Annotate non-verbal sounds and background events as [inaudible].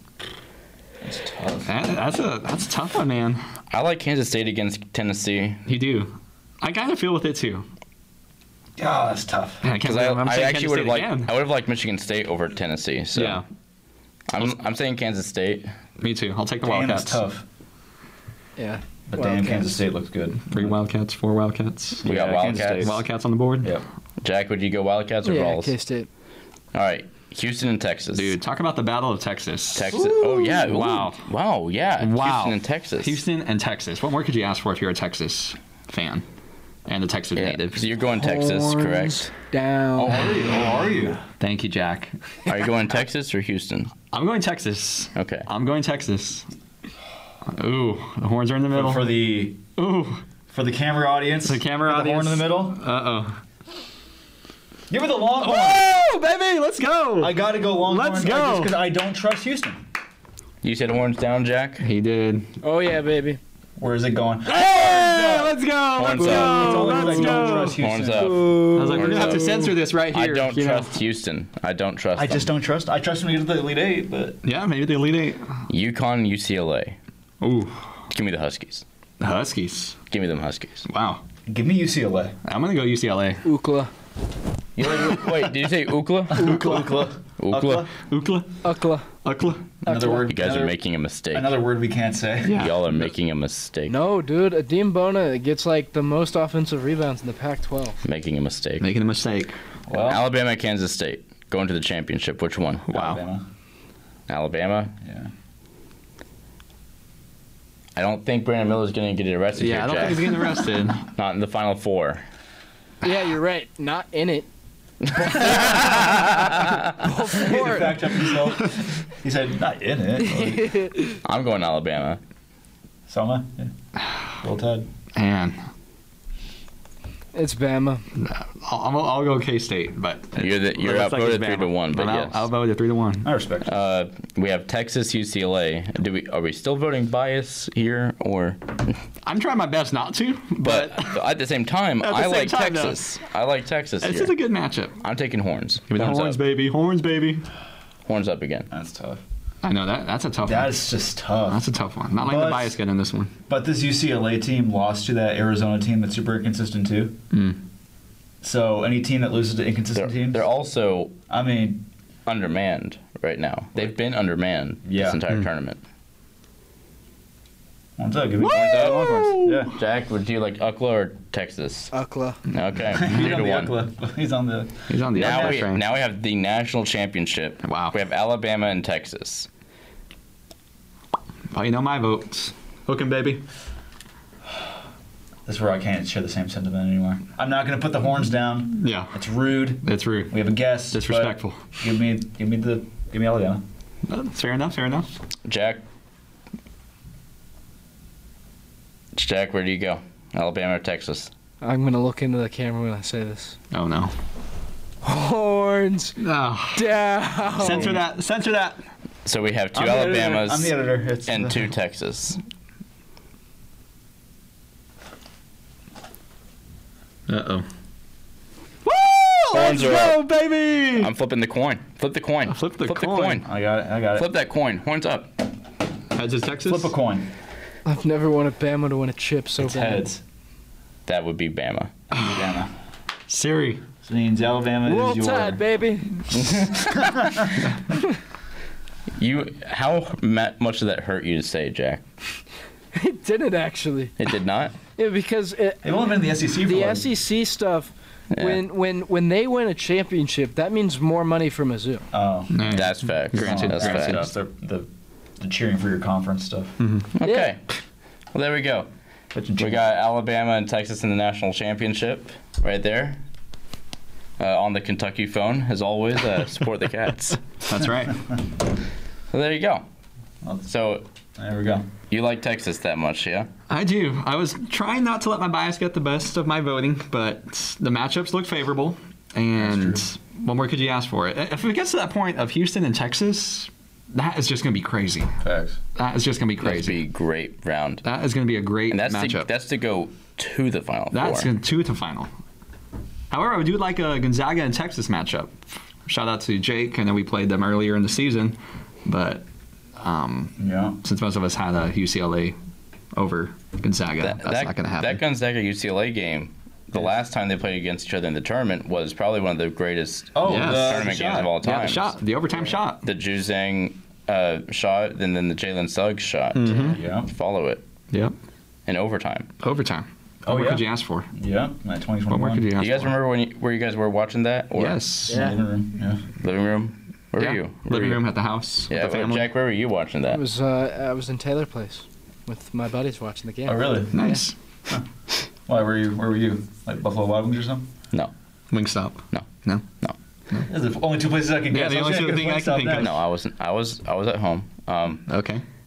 It's tough. That- that's a that's a tough one, man. I like Kansas State against Tennessee You do. I kind of feel with it too. Yeah, that's tough. Man, I can't because I, believe I'm I saying actually Kansas would have State liked again. I would have liked Michigan State over Tennessee. So Yeah. I'm I'm saying Kansas State. Me too. I'll take the Damn, that's Wildcats. tough. Yeah. But damn, Wildcats. Kansas State looks good. Three Wildcats, four Wildcats. We got Yeah, Kansas Wildcats. State. Wildcats on the board. Yep. Jack, would you go Wildcats or Yeah, Vols? K State. All right, Houston and Texas. Dude, talk about the Battle of Texas. Texas. Oh yeah. Ooh. Wow. Wow. Yeah. Wow. Houston and Texas. Houston and Texas. What more could you ask for if you're a Texas fan and a Texas Yeah. native? So you're going Texas, correct? Horns Down. How are you? How are you? Thank you, Jack. Are you going Texas or Houston? I'm going Texas. Okay. I'm going Texas. Ooh, the horns are in the middle. For the Ooh, for the camera audience. The camera with The horn in the audience. middle. uh oh. Give me the long horn. Oh, baby, let's go. I gotta go long Let's horn, uh, Just go. because I don't trust Houston. You said horns down, Jack. he did. Oh, yeah, baby. Where is it going? Hey, let's go. Horns let's up. go. Only because Oh, Let's I don't go. trust Houston. Horns up. I was like, we're Horns gonna have to up. censor this right I here. don't you know? trust Houston. I don't trust. I just don't trust. I trust him to get to the Elite Eight, but Yeah, maybe the Elite Eight. UConn, UCLA. Ooh, Give me the Huskies. the Huskies. Give me them Huskies. Wow. give me [laughs] UCLA. I'm gonna go UCLA. Ukla. You like, wait, did you say [laughs] Ookla? Ookla. Ookla. Ukla. Ukla. Ukla. Another word. You guys are another, making a mistake. another word we can't say. Yeah. Y'all are making a mistake. No, dude, Adeem Bona gets like the most offensive rebounds in the Pac-12. Making a mistake. Making a mistake. Well, Alabama, Kansas State. Going to the championship. Which one? Wow. Alabama. Alabama. Yeah. I don't think Brandon Miller's going to get arrested Yeah, I don't here, think he's [laughs] Jack. getting arrested. Not in the final four. [laughs] Yeah, you're right. Not in it. [laughs] He backed up himself. He said, "Not in it." Like, I'm going Alabama. Selma, yeah. roll tide. And It's Bama. I'll, I'll, I'll go K State, but it's- You're the, you're looks like outvoted it's three to Bama. one, but I'll, yes. I'll vote you three to one. I respect. it. Uh, we have Texas, UCLA. Do we are we still voting bias here, or? I'm trying my best not to, But but [laughs] at the same time, At the I same like time, though. Texas. I like Texas this here. is a good matchup. I'm taking horns. Give me the horns horns, up. baby. Horns, baby. Horns up again. That's tough. I know that. That's a tough That one. is just tough. That's a tough one. Not like But- the bias get in this one. But this UCLA team lost to that Arizona team that's super inconsistent too. Hmm. So any team that loses to They're, inconsistent teams, they're also I mean, undermanned right now. They've been undermanned Yeah. Hmm. this entire tournament. one's up. Give me Horns up. Yeah. [laughs] Jack, would you like UCLA or Texas? Ukla. [laughs] Okay, three He's to on, the one. Oakland- [laughs] he's on the. He's on the Now upper we, train. now we have the national championship. Wow. We have Alabama and Texas. Well, you know my votes. Hook 'em, baby. That's where I can't share the same sentiment anymore. I'm not gonna put the horns down. Yeah, It's rude. that's rude. We have a guest. but Disrespectful. Give me, give me the, give me Alabama. No, that's Uh, fair enough. Fair enough. Jack. Jack, where do you go? Alabama or Texas? I'm gonna look into the camera when I say this. Oh no. Ah. Horns No. down. Censor that. Censor that. So we have 2 I'm the editor. Alabamas I'm the editor. It's and two Texas. Uh oh. Horns are up. baby. I'm flipping the coin. Flip the coin. Flip the coin. I got it. I got it. Flip that coin. Horns up. Heads is Texas. Flip a coin. I've never wanted Bama to win a chip so bad. Heads. That would be Bama. Alabama. Siri. So it means Alabama Roll is your. Tide, baby. [laughs] You, how ma- much did that hurt you to say, Jack? It didn't actually. It did not. Yeah, because it, They've only been in the SEC for the E like- SEC stuff. Yeah. When when when they win a championship, that means more money for Mizzou. Oh, That's facts. Mm. Granted, That's granted. facts. stuff. The, the, the cheering for your conference stuff. Mm-hmm. Okay. Well, there we go. But you- We got Alabama and Texas in the national championship right there. Uh, on the Kentucky phone, as always, [laughs] uh, support the Cats. That's right. So there you go. Well, So There we go. you like Texas that much, yeah? I do. I was trying not to let my bias get the best of my voting, but the matchups look favorable. And what more could you ask for? If it gets to that point of Houston and Texas, that is just going to be crazy. Facts. That is just going to be That'd crazy. be a great round. That is going to be a great And that's to, matchup. that's to go to the final That's four. in two to final. However, I do like a Gonzaga and Texas matchup. Shout out to Jake. I know we played them earlier in the season, but um, Yeah. since most of us had a UCLA over Gonzaga, that's that, not going to happen. That Gonzaga UCLA game, the last time they played against each other in the tournament was probably one of the greatest Oh, Yes. the tournament games shot. of all time. yeah, the shot, the overtime shot. The Juzang uh, shot, and then the Jalen Suggs shot. Mm-hmm. Yeah. Follow it Yep, in overtime. overtime. What Oh, more yeah. could you ask for? Yeah. That 2021. What more could you ask Do you guys for? remember when you, where you guys were watching that? Or Yes. Yeah. Living room, Yeah. Living room. Where Yeah. were you? Where Living were room You? at the house Yeah, with the well, family. Jack, where were you watching that? It was uh, I was in Taylor Place with my buddies watching the game. Oh, really? Nice. Why were you? Where were you? Like Buffalo Wild Wings or something? no, Wingstop. no, No. That's the only two places I can Yeah, guess. the I was only gonna two guess thing Wingstop I can think of. next. no. I was I was I was at home. Um, Okay.